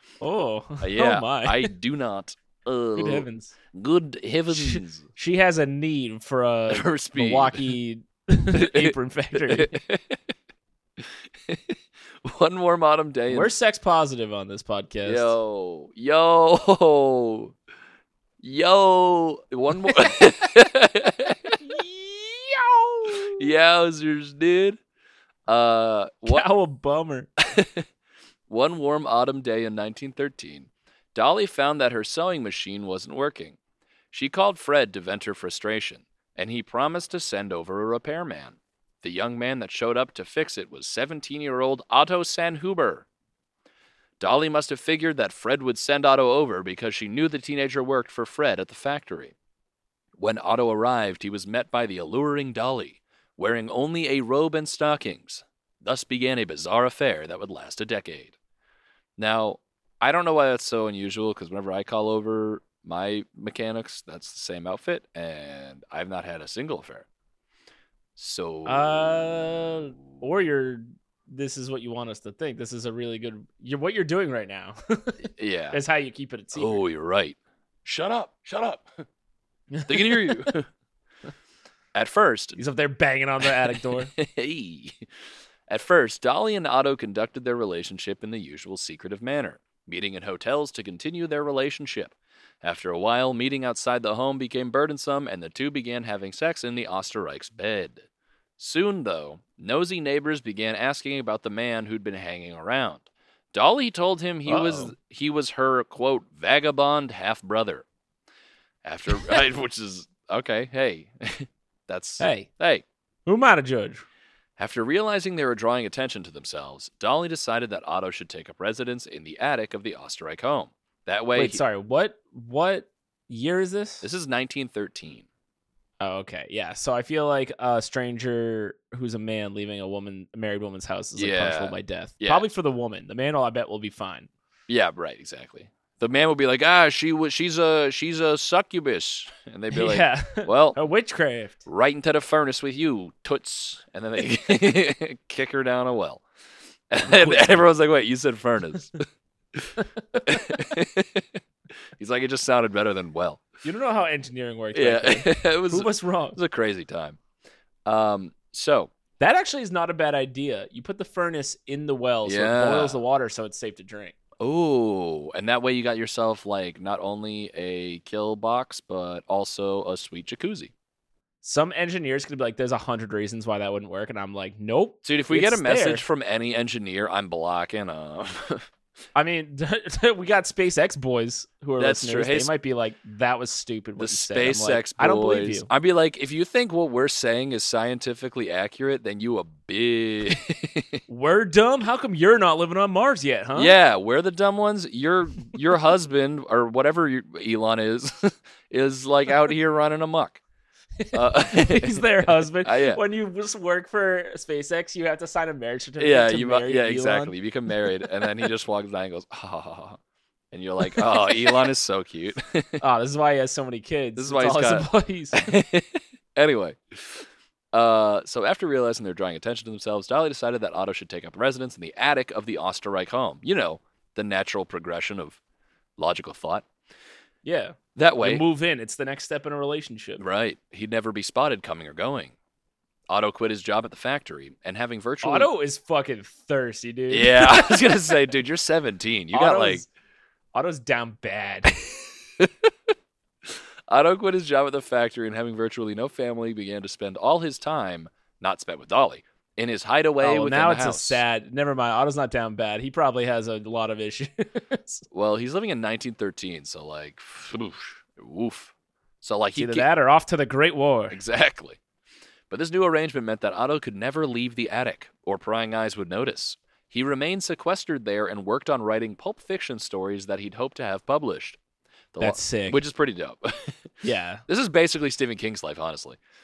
Oh, Uh, yeah, oh my! I do not. Uh, Good heavens! Good heavens. She has a need for a Her speed. Milwaukee apron factory. One warm autumn day. in We're sex positive on this podcast. Yo, yo, yo. One more. Yo! Yowzers, dude. Uh, what, How a bummer. one warm autumn day in 1913, Dolly found that her sewing machine wasn't working. She called Fred to vent her frustration, and he promised to send over a repairman. The young man that showed up to fix it was 17 year old Otto Sanhuber. Dolly must have figured that Fred would send Otto over because she knew the teenager worked for Fred at the factory. When Otto arrived, he was met by the alluring Dolly, wearing only a robe and stockings. Thus began a bizarre affair that would last a decade. Now, I don't know why that's so unusual because whenever I call over my mechanics, that's the same outfit, and I've not had a single affair. So, Uh, or you're. This is what you want us to think. This is a really good. You're what you're doing right now. yeah. That's how you keep it a secret. Oh, you're right. Shut up. Shut up. They can hear you. At first, He's up there banging on the attic door. hey. At first, Dolly and Otto conducted their relationship in the usual secretive manner, meeting in hotels to continue their relationship. After a while, meeting outside the home became burdensome, and the two began having sex in the Osterreich's bed. Soon, though, nosy neighbors began asking about the man who'd been hanging around. Dolly told him he was Uh-oh. he was her quote vagabond half brother. After I- which is okay, hey, that's Hey, hey, who am I to judge? after realizing they were drawing attention to themselves, Dolly decided that Otto should take up residence in the attic of the Osterreich home. That way, Wait, he- sorry. What what year is this? this is 1913. oh, okay. Yeah. So I feel like a stranger who's a man leaving a woman, a married woman's house, is like Yeah. punishable by death. Yeah. Probably for the woman. The man, I bet, will be fine. Yeah, right, exactly. The man would be like, "Ah, she was, she's a, she's a succubus," and they'd be like, yeah. "Well, a witchcraft. right into the furnace with you, toots," and then they kick her down a well. And everyone's like, "Wait, you said furnace?" He's like, "It just sounded better than well." You don't know how engineering works. Yeah, back then. it was Who was wrong? It was a crazy time. Um, so That actually is not a bad idea. You put the furnace in the well so Yeah. it boils the water so it's safe to drink. ooh, and that way you got yourself like not only a kill box but also a sweet jacuzzi. Some engineers could be like, there's a hundred reasons why that wouldn't work. And I'm like, nope. Dude, if we get a It's there. message from any engineer, I'm blocking them. I mean, we got SpaceX boys who are That's true. listeners. Hey, they sp- might be like, that was stupid. the What you said. I'm SpaceX like, boys. I don't believe you. I'd be like, if you think what we're saying is scientifically accurate, then you a big. We're dumb. How come you're not living on Mars yet, huh? Yeah, we're the dumb ones. Your your husband or whatever you, Elon is is like out here running amok. Uh, He's their husband. Uh, yeah. When you just work for SpaceX, you have to sign a marriage certificate. yeah, to you mu- marry yeah, Elon. exactly. You become married, and then he just walks by and goes, "Ah," and you're like, "Oh, Elon is so cute." Oh, this is why he has so many kids. This is It's why he's all his got- employees. anyway, uh, so after realizing they're drawing attention to themselves, Dolly decided that Otto should take up residence in the attic of the Osterreich home. You know, the natural progression of logical thought. yeah. That You way, move in. It's the next step in a relationship. right? He'd never be spotted coming or going. Otto quit his job at the factory, and having virtually Otto is fucking thirsty, dude. Yeah, I was gonna say, dude, you're 17. You got like Otto's- Otto's down bad. Oh, Otto quit his job at the factory and having virtually no family, began to spend all his time, not spent with Dolly, in his hideaway oh, well, within now the it's house. a sad. Never mind. Otto's not down bad. He probably has a lot of issues. Well, he's living in 1913, so like, woof. woof. So like, he Either ca- that or off to the Great War. exactly. But this new arrangement meant that Otto could never leave the attic, or prying eyes would notice. He remained sequestered there and worked on writing pulp fiction stories that he'd hoped to have published. The lo- That's sick. which is pretty dope. yeah. this is basically Stephen King's life, honestly.